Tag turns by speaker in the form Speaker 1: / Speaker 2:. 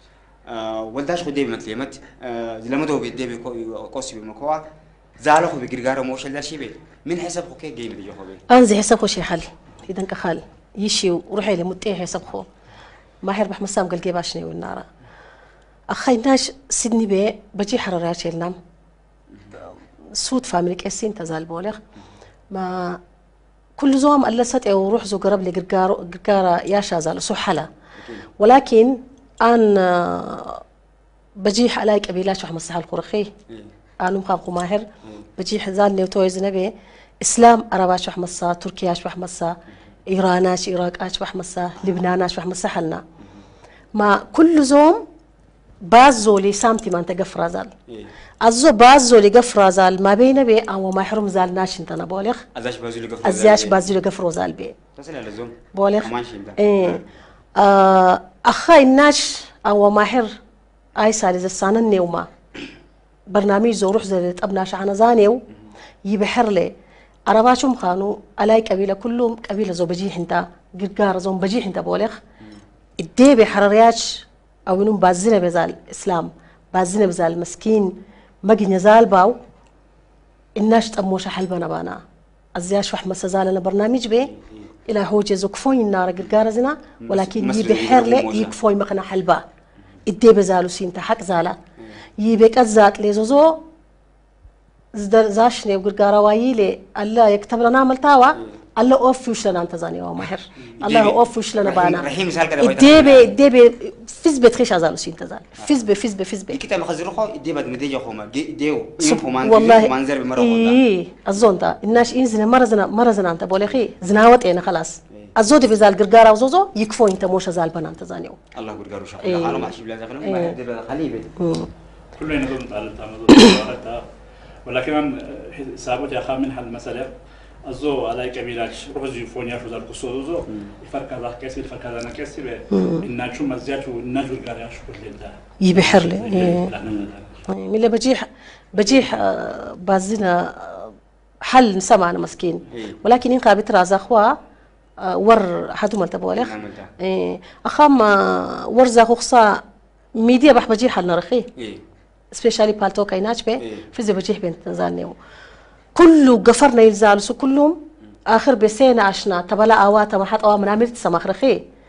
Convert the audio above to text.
Speaker 1: ولداش خو ديبي متليمت زلمدو بي ديبي قوسي بمكوا زالو خو بجرجار موشل دار شي بي. من حسب خو كي جيم دي خو بي؟
Speaker 2: أنزي حساب خو شي حل. اذا كخال يشي وروحي لي مطيع حساب خو. ما هيربح مسام قال كيفاش ني والنار أخي ناش سيدني بي بجي حرارات يلنام سود فاميلي كيسين تزال بولغ. ما كل زوم ألا ستي وروح زو قرب لي قرقار قرقارة يا شازال سحلة ولكن أن آه، بجي على قبيلات وحمد سحال خرخي أنا مخاف ماهر بجي حزان نيوتوي زنبي إسلام أرباش وحمصة تركياش وحمصة إيراناش إراقاش وحمصة لبناناش وحمصة حلنا. ما كل زوم بازو لي سامتي ما انت قفرا زال. أزو بازو لي قفرا زال. ما بين بي أو ما يحرم زال ناش انت بولغ.
Speaker 1: أزاش بازو اللي قفل
Speaker 2: أزياش بازو لي قفرو زال بي.
Speaker 1: ده
Speaker 2: إيه. آه أخا الناش أو ماهر أي سالي زسانا النيوما برنامج زو روح زي أبنا شعنا زانيو. يبحر لي. عرباتهم خانوا ألاي قبيلة كلهم قبيلة زو بجيح انت قرقار زو بجيح انت بولخ الديبي حررياتش أو إنهم بازينة بزال إسلام بازينة بزال مسكين مجي نزال باو. الناس تأموش حلبنا بانا أزياش وح مسزال برنامج بي. إلى هوجة زو كفوي النار قرقار زنا ولكن
Speaker 1: مسلم
Speaker 2: يبحر لي يكفوي مقنا حلبا الديبي زالو سينتا حق زالا. يبي كزات لزوزو زدر زاشني وقرقارا وايلي الله يكتب لنا عملتاوا الله اوف وش لنا انت زاني وماهر الله اوف وش لنا بانا
Speaker 1: رحيم سهل كده.
Speaker 2: الديبي الديبي فيز بتخيش ازالو سين تزال فيز بي فيز بي فيز بي
Speaker 1: كتاب خزر خو دي بد مديجة خو ما دي- ديو
Speaker 2: والله
Speaker 1: منظر بمرة
Speaker 2: إيه الزون دا الناش إن زنا مرة زنا مرة زنا انت بولي خي زناوت أنا خلاص الزود في زال قرقارا وزوزو يكفو انت موش زال بنا انت زانيو
Speaker 1: الله قرقارو شاف
Speaker 2: إيه.
Speaker 1: حالو ما شبلا زخنو
Speaker 2: إيه.
Speaker 1: ما دي خليبه
Speaker 3: كله ينظم على التعامل ولكن أنا حسابات يا خامن حل المسألة أزو على قبيلة روح زي فونيا شو ذلك سوزو الفرق هذا كسب الفرق هذا أنا كسب إن شو مزيات والنجو القاري شو كل ده
Speaker 2: يبحر لي إيه. من اللي بجيح بجيح آه، بازنا آه، حل سمعنا مسكين.
Speaker 1: إيه.
Speaker 2: ولكن إن قابت راز أخوا آه، ور حدو ملتا بولخ. إيه. أخام ور زاخو خصا ميديا بح بجيح حل نرخي. سبيشالي بالتو كايناش
Speaker 1: إيه.
Speaker 2: فيزي بجيح بنت تنزانيو كله قفرنا يلزالسو كلهم. آخر بسينا عشنا. تبلا آواتا ما حد أوا منامل تسمخ رخي